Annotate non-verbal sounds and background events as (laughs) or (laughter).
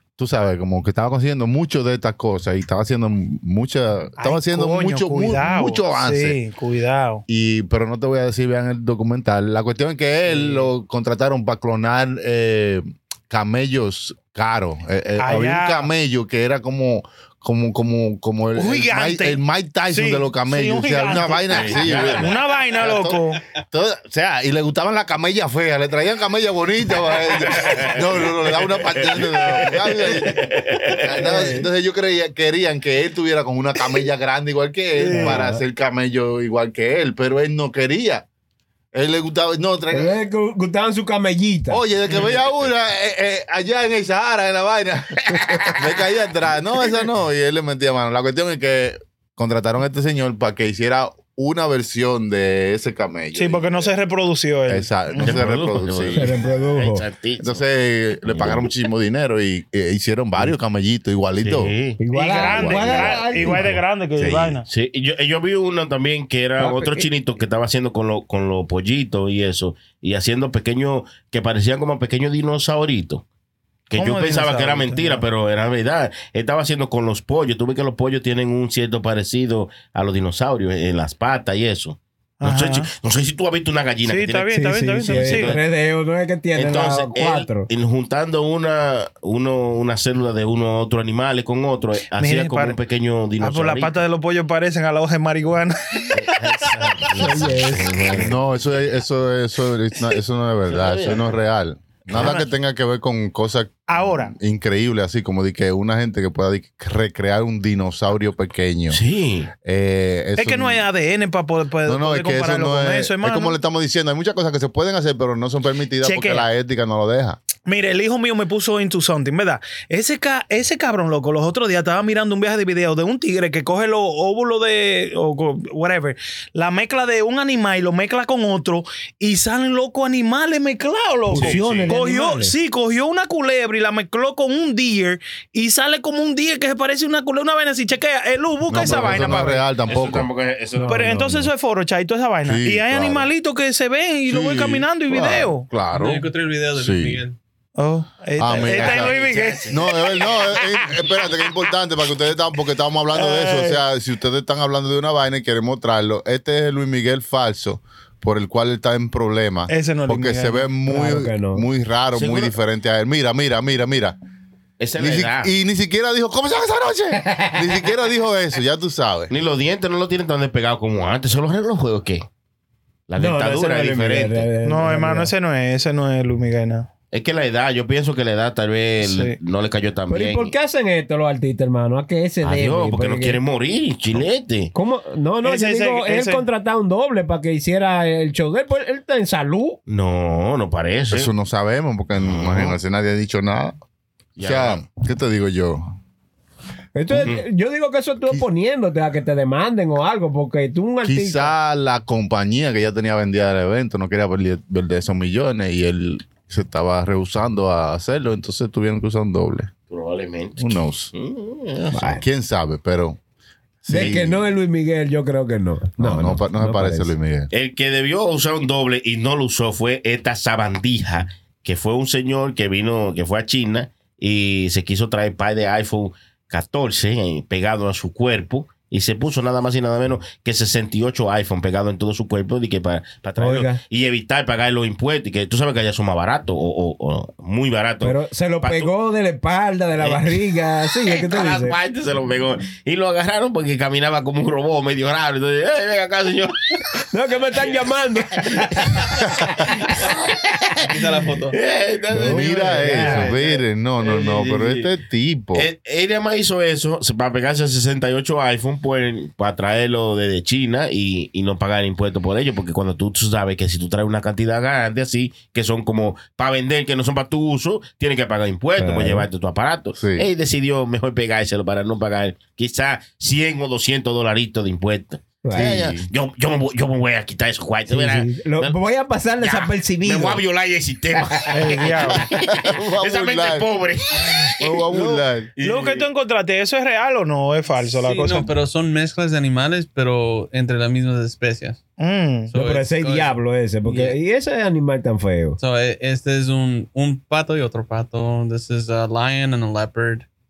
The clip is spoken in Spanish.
Tú sabes, como que estaba consiguiendo mucho de estas cosas y estaba haciendo mucha, estaba Ay, haciendo coño, mucho, mu- cuidado. mucho avance. Sí, cuidado. Y, pero no te voy a decir, vean el documental. La cuestión es que él lo contrataron para clonar eh, camellos caros. Eh, eh, Allá. había un camello que era como, como, como, como el, Un el gigante. Mike, el Mike Tyson Sí, de los sí, camellos. un o sea, una gigante. vaina Sí. así. Una güey. Una (laughs) vaina, Era loco. Todo- o sea, y le gustaban las camellas feas, le traían camellas bonitas. para él. no, no, no, le daba una partida. no, no, no. No, Entonces yo creía, querían que él tuviera como una camella grande igual que él para hacer camello igual que él, pero él no quería. Él le gustaba, no, traía. Le gustaban su camellita. Oye, de que veía una eh, eh, allá en el Sahara, en la vaina, me caía atrás. No, esa no. Y él le metía mano. La cuestión es que contrataron a este señor para que hiciera una versión de ese camello. Sí, porque no se reprodució él. Exacto, no Se se reprodujo, reproduce. Se reprodujo. Exactísimo. Entonces le pagaron muchísimo dinero y eh, hicieron varios Mm. camellitos igualitos. Sí. Igual, a- grande, igual a- gra- igual de grande que Sí. vaina. Sí, y yo, y yo vi uno también que era Ah, otro peque- chinito que estaba haciendo con, lo- con los pollitos y eso, y haciendo pequeños, que parecían como pequeños dinosauritos. Que ¿Cómo yo pensaba que era dinosauritos? mentira, Ya. pero era verdad. Estaba haciendo con los pollos. Tú ves que los pollos tienen un cierto parecido a los dinosaurios, eh, en las patas y eso. No sé, Ajá. si, no sé si tú has visto una gallina. Sí, que tiene- está bien, está bien, está bien. sí, está bien. sí, Sí. tres dedos, no es que tiene Entonces, la él- (laughs) cuatro. él juntando una, uno, una célula de uno a otro animal con otro, eh, hacía Miren, como pare- un pequeño Ah, por dinosaurio. la pata de los pollos parecen a la hoja de marihuana. No, eso es- eso es- eso es- no, eso no es verdad, eso no es real. Nada que tenga que ver con cosas Ahora, increíbles así como de que una gente que pueda de que recrear un dinosaurio pequeño. Sí. Eh, es eso que no hay ADN para poder, para No, no, poder es que eso compararlo no con es, eso, es hermano. como le estamos diciendo, hay muchas cosas que se pueden hacer pero no son permitidas Chequea. porque la ética no lo deja. Mire, el hijo mío me puso into something, ¿verdad? Ese, ca- ese cabrón, loco, los otros días estaba mirando un viaje de video de un tigre que coge los óvulos de. o co- whatever. La mezcla de un animal y lo mezcla con otro y salen locos animales mezclados, loco. Fusiones de Cogió, animales. sí, cogió una culebra y la mezcló con un deer y sale como un deer que se parece a una culebra, una vaina así. Chequea, el busca No, esa pero vaina eso no para es ver. real tampoco. Pero no, entonces eso es foro, chay, toda esa vaina. Sí, y hay claro. animalitos que se ven y lo voy Sí, caminando y claro, video. Claro. Yo encontré el video de Sí. Luis Miguel. Oh, este, Ah, mira, este es claro. Luis Miguel. No, es ver- no, es- es- espérate, que es importante para que ustedes están, porque estábamos hablando de eso. O sea, si ustedes están hablando de una vaina y quieren mostrarlo, este es el Luis Miguel falso por el cual él está en problema. Ese no es Luis Porque Miguel. se ve muy, Claro que no. muy raro, muy Seguro- diferente a él. Mira, mira, mira, mira. Esa es Ni la si- edad. y ni siquiera dijo, ¿cómo se llama esa (laughs) noche? ni siquiera dijo eso, ya tú sabes. Ni los dientes no lo tienen tan despegados como antes. Solo los juegos que la dentadura es diferente. No, hermano, ese no es, ese no es Luis Miguel. no. Es que la edad, yo pienso que la edad tal vez Sí. le- no le cayó tan Pero ¿y bien. por qué hacen esto los artistas, hermano? ¿A qué se debe? Adiós, porque no quieren morir, chilete. ¿Cómo? No, no, Ese- yo digo, ese- él ese- contrataba un doble para que hiciera el show de él, pues él está en salud. No, no parece. Eso no sabemos, porque imagínate, nadie ha dicho nada. O Ya. sea, ¿qué te digo yo? Entonces, yo digo que eso tú oponiéndote a que te demanden o algo, porque tú un artista. Quizá la compañía que ya tenía vendida el evento no quería perder, perder esos millones y él se estaba rehusando a hacerlo, entonces tuvieron que usar un doble. Probablemente. Who knows? Ah, ¿Quién sabe? Pero. De sí. que no es Luis Miguel, yo creo que no. No, no, pa- no se parece a Luis Miguel. El que debió usar un doble y no lo usó fue esta sabandija, que fue un señor que vino, que fue a China y se quiso traer par de iPhone 14 eh, pegado a su cuerpo. Y se puso nada más y nada menos que 68 iPhone pegado en todo su cuerpo de que para, para traerlo Oiga. y evitar pagar los impuestos. Y que tú sabes que allá son más baratos o, o- o muy baratos. Pero se lo Pa' tú- pegó de la espalda, de la Eh. barriga, sí, es (laughs) que te Todas las dice. partes se lo pegó. Y lo agarraron porque caminaba como un robot medio raro. Entonces, "Ey, venga acá, señor. No, que me (laughs) están llamando. Quita (laughs) la foto. Eh, entonces, Mira eso, miren, no, no, no, Sí, pero sí, sí. este tipo. (laughs) Él, él nada más hizo eso se- para pegarse a 68 iPhone pues, para traerlo desde China y, y no pagar impuestos por ello. Porque cuando tú, tú sabes que si tú traes una cantidad grande así, que son como para vender, que no son para tu uso, tienes que pagar impuestos por llevarte tu aparato. Sí. Él decidió mejor pegárselo para no pagar quizás 100 o 200 dolaritos de impuestos. Bueno, Eh, Yo, yo, me voy, yo me voy a quitar esos cuartos. ¿verdad? sí, sí. Lo- Me- voy a pasar ya, desapercibido. Me voy a violar el sistema. Esa mente burlar. pobre. Me voy a burlar. Lo que tú encontraste, ¿eso es real o no? ¿Es falso la Sí, cosa? No, pero son mezclas de animales, pero entre las mismas especies. Mm. So, No, pero es- ese es so, es- diablo ese, porque Yeah. y ese animal tan feo. so, eh, este es un, un pato y otro pato. This is a lion and a leopard.